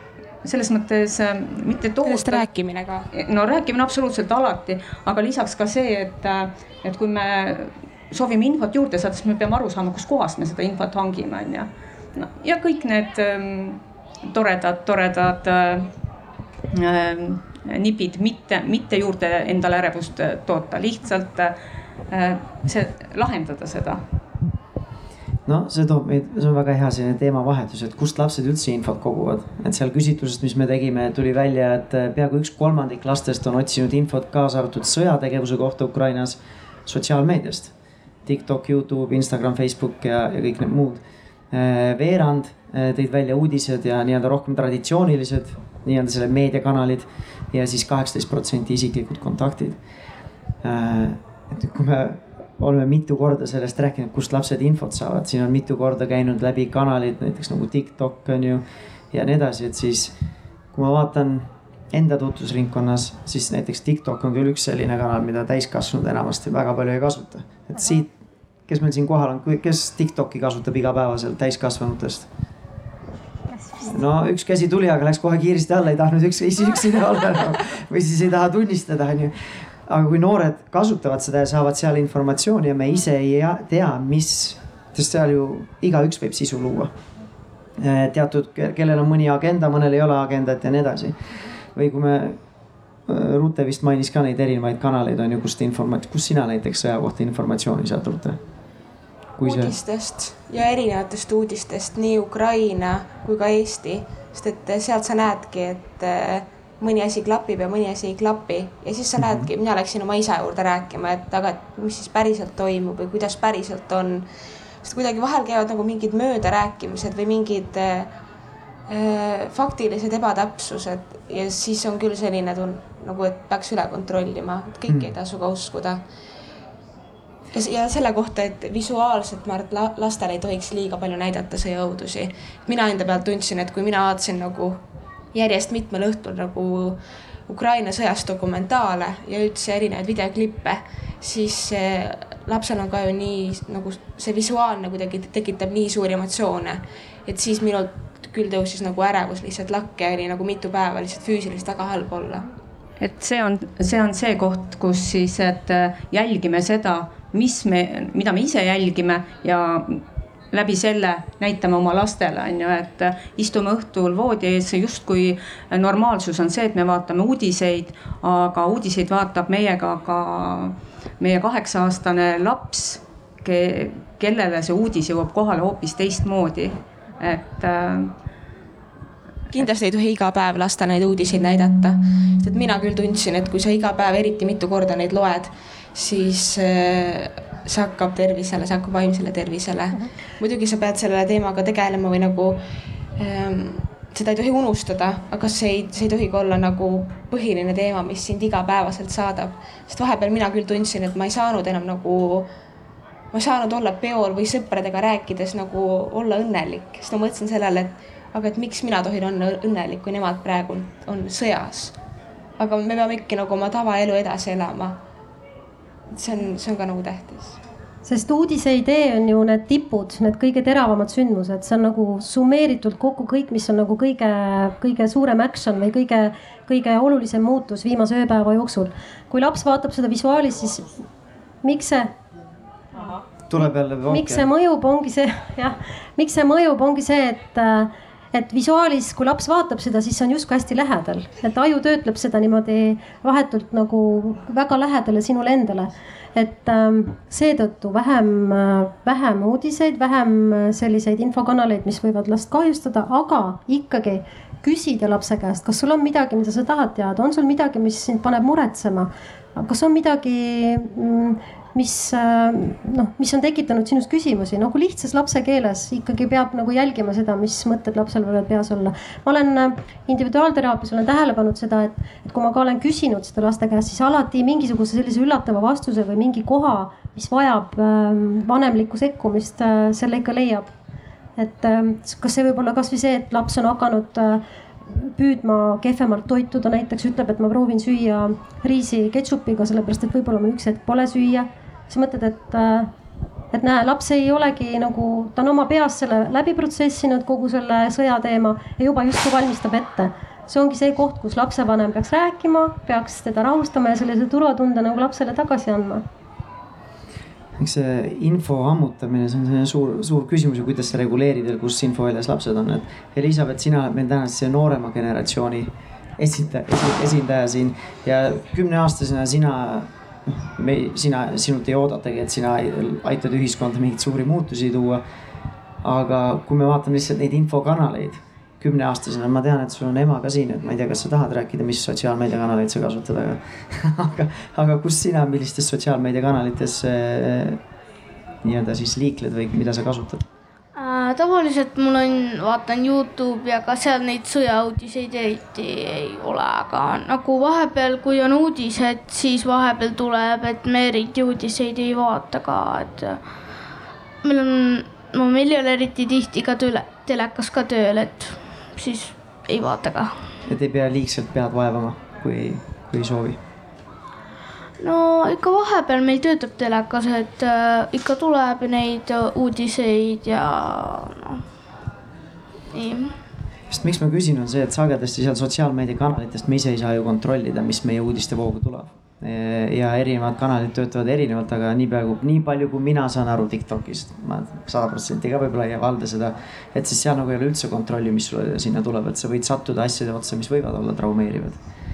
selles mõttes äh, mitte toota. sellest rääkimine ka. no rääkimine absoluutselt alati, aga lisaks ka see, et, äh, et kui me soovime infot juurde saada, siis me peame aru saama, kuskohast me seda infot hangime, on ju. no ja kõik need ähm, toredad, toredad äh, nipid, mitte, mitte juurde endale ärevust toota, lihtsalt äh, see, lahendada seda no see toob meid, see on väga hea selline teemavahetus, et kust lapsed üldse infot koguvad. et seal küsitlusest, mis me tegime, tuli välja, et äh, peaaegu üks kolmandik lastest on otsinud infot kaasa arvatud sõjategevuse kohta Ukrainas sotsiaalmeediast. TikTok, Youtube, Instagram, Facebook ja, ja kõik need muud. Äh, veerand äh, tõid välja uudised ja nii-öelda rohkem traditsioonilised nii-öelda selle meediakanalid ja siis kaheksateist protsenti isiklikud kontaktid. et kui me oleme mitu korda sellest rääkinud, kust lapsed infot saavad, siin on mitu korda käinud läbi kanalid, näiteks nagu TikTok on ju ja nii edasi, et siis kui ma vaatan enda tutvusringkonnas, siis näiteks TikTok on küll üks selline kanal, mida täiskasvanud enamasti väga palju ei kasuta. et siit, kes meil siin kohal on, kes TikTok'i kasutab igapäevaselt täiskasvanutest? no üks käsi tuli, aga läks kohe kiiresti alla, ei tahtnud üks üksi olla no. või siis ei taha tunnistada, onju. Aga kui noored kasutavad seda ja saavad seal informatsiooni ja me ise ei tea, mis, sest seal ju igaüks võib sisu luua. Eh, teatud, kellel on mõni agenda, mõnel ei ole agendat ja nii edasi. või kui me, eh, Rute vist mainis ka neid erinevaid kanaleid on ju, kust informat-, kus sina näiteks sõja kohta informatsiooni saad, Rute? uudistest ja erinevatest uudistest nii Ukraina kui ka Eesti, sest et sealt sa näedki, et äh, mõni asi klapib ja mõni asi ei klapi ja siis sa mm -hmm. lähedki, mina läksin oma isa juurde rääkima, et aga et mis siis päriselt toimub või kuidas päriselt on. sest kuidagi vahel käivad nagu mingid möödarääkimised või mingid äh, äh, faktilised ebatäpsused ja siis on küll selline tun-, nagu, et peaks üle kontrollima, et kõike mm -hmm. ei tasu ka uskuda ja selle kohta, et visuaalselt ma arvan, et lastele ei tohiks liiga palju näidata sõjaõudusi. mina enda pealt tundsin, et kui mina vaatasin nagu järjest mitmel õhtul nagu Ukraina sõjast dokumentaale ja üldse erinevaid videoklippe, siis lapsel on ka ju nii nagu see visuaalne kuidagi tekitab nii suuri emotsioone, et siis minul küll tõusis nagu ärevus lihtsalt lakke oli nagu mitu päeva lihtsalt füüsiliselt väga halb olla. Et see on, see on see koht, kus siis, et jälgime seda, mis me, mida me ise jälgime ja läbi selle näitame oma lastele, on ju, et istume õhtul voodi ees, justkui normaalsus on see, et me vaatame uudiseid, aga uudiseid vaatab meiega ka meie kaheksa-aastane laps ke,, kellele see uudis jõuab kohale hoopis teistmoodi, et äh, kindlasti ei tohi iga päev lasta neid uudiseid näidata, sest et mina küll tundsin, et kui sa iga päev eriti mitu korda neid loed, siis äh, see hakkab tervisele, see hakkab vaimsele tervisele. -huh. muidugi sa pead selle teemaga tegelema või nagu ähm, seda ei tohi unustada, aga see ei, see ei tohi ka olla nagu põhiline teema, mis sind igapäevaselt saadab. sest vahepeal mina küll tundsin, et ma ei saanud enam nagu, ma ei saanud olla peol või sõpradega rääkides nagu olla õnnelik, sest ma mõtlesin sellele, et aga et miks mina tohin olla õnnelik, kui nemad praegu on sõjas. aga me peame ikkagi nagu oma tavaelu edasi elama see on, see on ka nagu tähtis sest uudise idee on ju need tipud, need kõige teravamad sündmused, see on nagu summeeritult kokku kõik, mis on nagu kõige, kõige suurem action või kõige, kõige olulisem muutus viimase ööpäeva jooksul. kui laps vaatab seda visuaalis, siis miks see? tuleb jälle. miks see mõjub, ongi see jah, miks see mõjub, ongi see, et et visuaalis, kui laps vaatab seda, siis see on justkui hästi lähedal, et aju töötleb seda niimoodi vahetult nagu väga lähedale sinule endale. et ähm, seetõttu vähem, vähem uudiseid, vähem selliseid infokanaleid, mis võivad last kahjustada, aga ikkagi küsida lapse käest, kas sul on midagi, mida sa tahad teada, on sul midagi, mis sind paneb muretsema, kas on midagi mm, mis äh, noh, mis on tekitanud sinus küsimusi nagu lihtsas lapse keeles ikkagi peab nagu jälgima seda, mis mõtted lapsel võivad peas olla. ma olen äh, individuaalteraapias olen tähele pannud seda, et, et kui ma ka olen küsinud seda laste käest, siis alati mingisuguse sellise üllatava vastuse või mingi koha, mis vajab äh, vanemlikku sekkumist, selle ikka leiab. et kas see võib olla kasvõi see, et laps on hakanud püüdma kehvemalt toituda, näiteks ütleb, et ma proovin süüa riisi ketšupiga, sellepärast et võib-olla mul üks hetk pole süüa siis mõtled, et, äh, et näe, laps ei olegi nagu, ta on oma peas selle läbi protsessinud, kogu selle sõjateema ja juba justkui valmistab ette. see ongi see koht, kus lapsevanem peaks rääkima, peaks teda rahustama ja sellise turvatunde nagu lapsele tagasi andma eks see info ammutamine, see on selline suur, suur küsimus ju, kuidas sa reguleerid ja kus infoväljas lapsed on, et Elizabeth, sina oled meil täna see noorema generatsiooni esindaja, esindaja siin ja kümneaastasena sina me, sina, sinult ei oodatagi, et sina aitad ühiskonda mingeid suuri muutusi tuua. aga kui me vaatame lihtsalt neid infokanaleid kümneaastasena, ma tean, et sul on ema ka siin, et ma ei tea, kas sa tahad rääkida, mis sotsiaalmeediakanaleid sa kasutad, aga aga, aga kus sina, millistes sotsiaalmeediakanalites äh, nii-öelda siis liikled või mida sa kasutad? Äh, tavaliselt mul on, vaatan Youtube'i, aga seal neid sõjauudiseid eriti ei ole, aga nagu vahepeal, kui on uudised, siis vahepeal tuleb, et me eriti uudiseid ei vaata ka, et meil on, no meil ei ole eriti tihti ka tele, telekas ka tööl, et siis ei vaata ka. et ei pea liigselt pead vaevama, kui, kui ei soovi no ikka vahepeal meil töötab telekas, et äh, ikka tuleb neid uudiseid ja noh, nii. sest miks ma küsin, on see, et sagedasti seal sotsiaalmeediakanalitest me ise ei saa ju kontrollida, mis meie uudistevoogu tuleb. ja erinevad kanalid töötavad erinevalt, aga niipea kui, nii palju, kui mina saan aru Tiktokist, ma sada protsenti ka võib-olla ei valda seda. et siis seal nagu ei ole üldse kontrolli, mis sulle sinna tuleb, et sa võid sattuda asjade otsa, mis võivad olla traumeerivad.